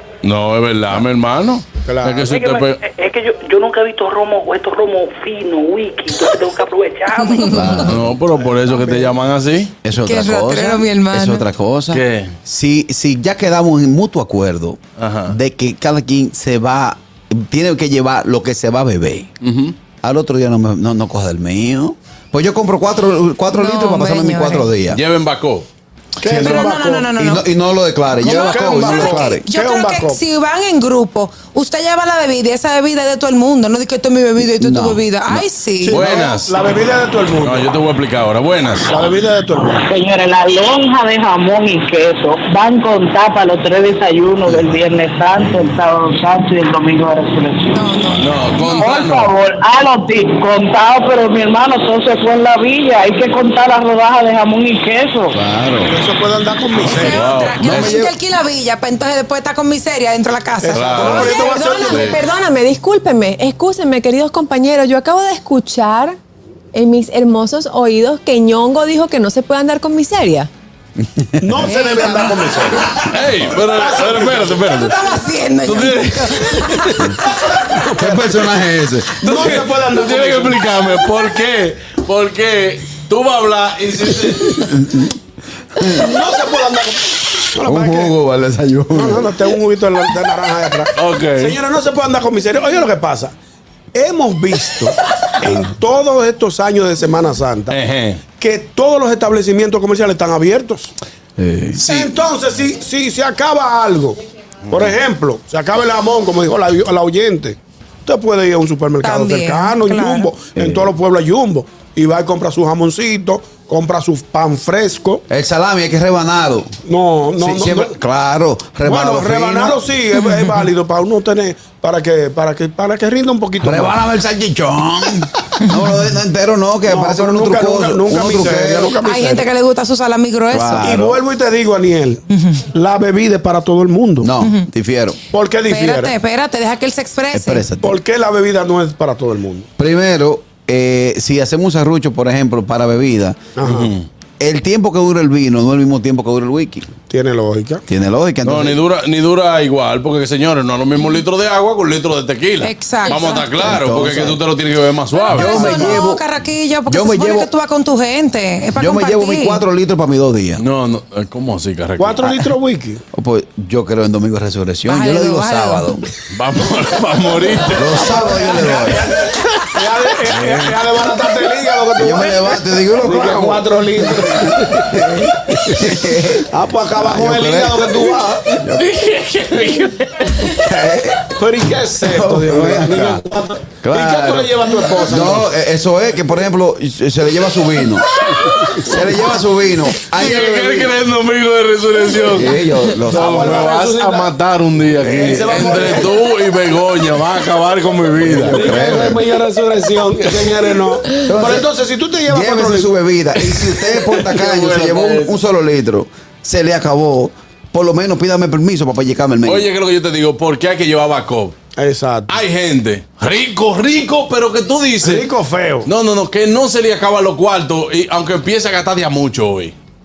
No, es verdad, mi hermano. Claro. Es que Es si que, te me- pe- es que yo, yo nunca he visto romo, estos romos finos, wiki, entonces tengo que aprovecharme. No, pero por eso que te llaman así. Eso es Qué otra cosa. rastrero, mi hermano. Eso es otra cosa. ¿Qué? Si, si ya quedamos en mutuo acuerdo Ajá. de que cada quien se va, tiene que llevar lo que se va a beber. Al otro día no, me, no, no coja del mío. Pues yo compro cuatro, cuatro No, litros para pasarme mis señores. cuatro días. Lleven bacó. ¿Qué Sí, es Pero un no, no, bacó? no, no, no, y, no. no, y no lo declare. Lleva ¿Cómo? coco y no lo ¿Sabe qué? declare. ¿Qué Yo es un creo que backup? si van en grupo, usted lleva la bebida y esa bebida es de todo el mundo. No dice que esto es mi bebida y esto es No, tu bebida. Ay, Sí, sí. no, Buenas. La bebida de todo el mundo. No, yo te voy a explicar ahora. Buenas. La bebida de todo el mundo. Señores, la lonja de jamón y queso van con tapa los tres desayunos del Viernes Santo, el Sábado Santo y el Domingo de Resurrección. No, no, no. No, contra Por no. favor, a los tips contados, pero mi hermano, entonces fue en la villa. Hay que contar las rodajas de jamón y queso. Claro. Eso puede andar con Esa es miseria. otra, que No la me gente llevo- alquila villa, pa' entonces después está con miseria dentro de la casa. Claro. Pero Oye, esto va a ser perdóname, Sí. perdóname, discúlpenme, excúsenme, queridos compañeros. Yo acabo de escuchar en mis hermosos oídos que Ñongo dijo que no se puede andar con miseria. No se debe andar con miseria. Ey, pero, pero espérate, ¿Qué tú espérate. estabas haciendo? Tú Ñongo? tienes, ¿Qué personaje es ese? tú No se tienes- puede andar tú tienes que con explicarme por qué. Porque tú vas a hablar y si- si- No se puede andar con No, lo que Un pasa es que- jugo para el No, no, desayuno. no, tengo un juguito de, la- de naranja de atrás. Ok. Señores, no se puede andar con miseria. Oye lo que pasa. Hemos visto en todos estos años de Semana Santa Eh. Ejé. que todos los establecimientos comerciales están abiertos. Eh, Entonces, si, si se acaba algo, por ejemplo, se acaba el jamón, como dijo la, la oyente, usted puede ir a un supermercado También, cercano, en claro. Jumbo, Eh. en todos los pueblos hay Jumbo, y va y compra su jamoncito, compra su pan fresco. El salami hay que rebanado. No, no, Sí, no, siempre- no. Claro, rebanado. Bueno, fino. rebanado sí es, es válido para uno tener, para que, para que, para que rinda un poquito. más. Rebáname el salchichón. no, lo de- no entero no, que No, parece pero uno nunca, trucoso. nunca, nunca uno miseria, truquero. nunca Hay miseria. gente que le gusta su salami grueso. Claro. Y vuelvo y te digo, Aniel, la bebida es para todo el mundo. No, difiero. ¿Por qué Espérate, difiere? espérate, deja que él se exprese. Exprésate. ¿Por qué la bebida no es para todo el mundo? Primero, eh, si hacemos un serrucho, por ejemplo, para bebida, Ajá. el tiempo que dura el vino no es el mismo tiempo que dura el whisky. Tiene lógica. Tiene lógica. No, ni entonces- dura, ni dura igual, porque señores, no es lo mismo un litro de agua con un litro de tequila. Exacto. Vamos a estar claros, porque es que tú Entonces- te lo tienes que ver más suave. Pero Yo me eso no, llevo- carraquillo, porque yo se me supone llevo- que tú vas con tu gente. Es para yo me llevo compartir. mis cuatro litros para mis dos días. No, no, eh, ¿cómo así, Carraquillo? Cuatro litros whisky. O, Pues, yo creo en domingo de resurrección. Bájale yo le dos, digo bájale dos. sábado. Vamos, vamos a morir. Los sábados yo le doy. Ya de- ya- ya de baratarte el hígado que tú Yo me ves. levanto y digo, "Lo Dije, clavo". cuatro litros. ah, pues acá abajo yo el creo- hígado que tú vas. Pero ¿y qué es esto, Dios mío? Ven acá. ¿Y qué tú le llevas a tu esposa? No, eh, eso es que, por ejemplo, se le lleva su vino. se le lleva su vino. Ahí ¿Qué yo le crees bebí. que es domingo de resurrección? Sí, yo No, lo sabe. me vas a matar un día aquí. se va a Entre morir. tú y Begoña vas a acabar con mi vida. Dije, "Es mayor resurrección, señores, no. Pero entonces, si tú te llevas cuatro Llévese su litros, bebida. Y si usted es portacaño, Qué se llevó bueno un, eso. un solo litro, se le acabó. Por lo menos pídame permiso para pellicarme el medio. Oye, que lo que yo te digo, ¿por qué hay que llevar Bacop? Exacto. Hay gente rico, rico, pero que tú dices. Rico feo. No, no, no, que no se le acaban los cuartos, y, aunque empiece a gastar ya mucho hoy.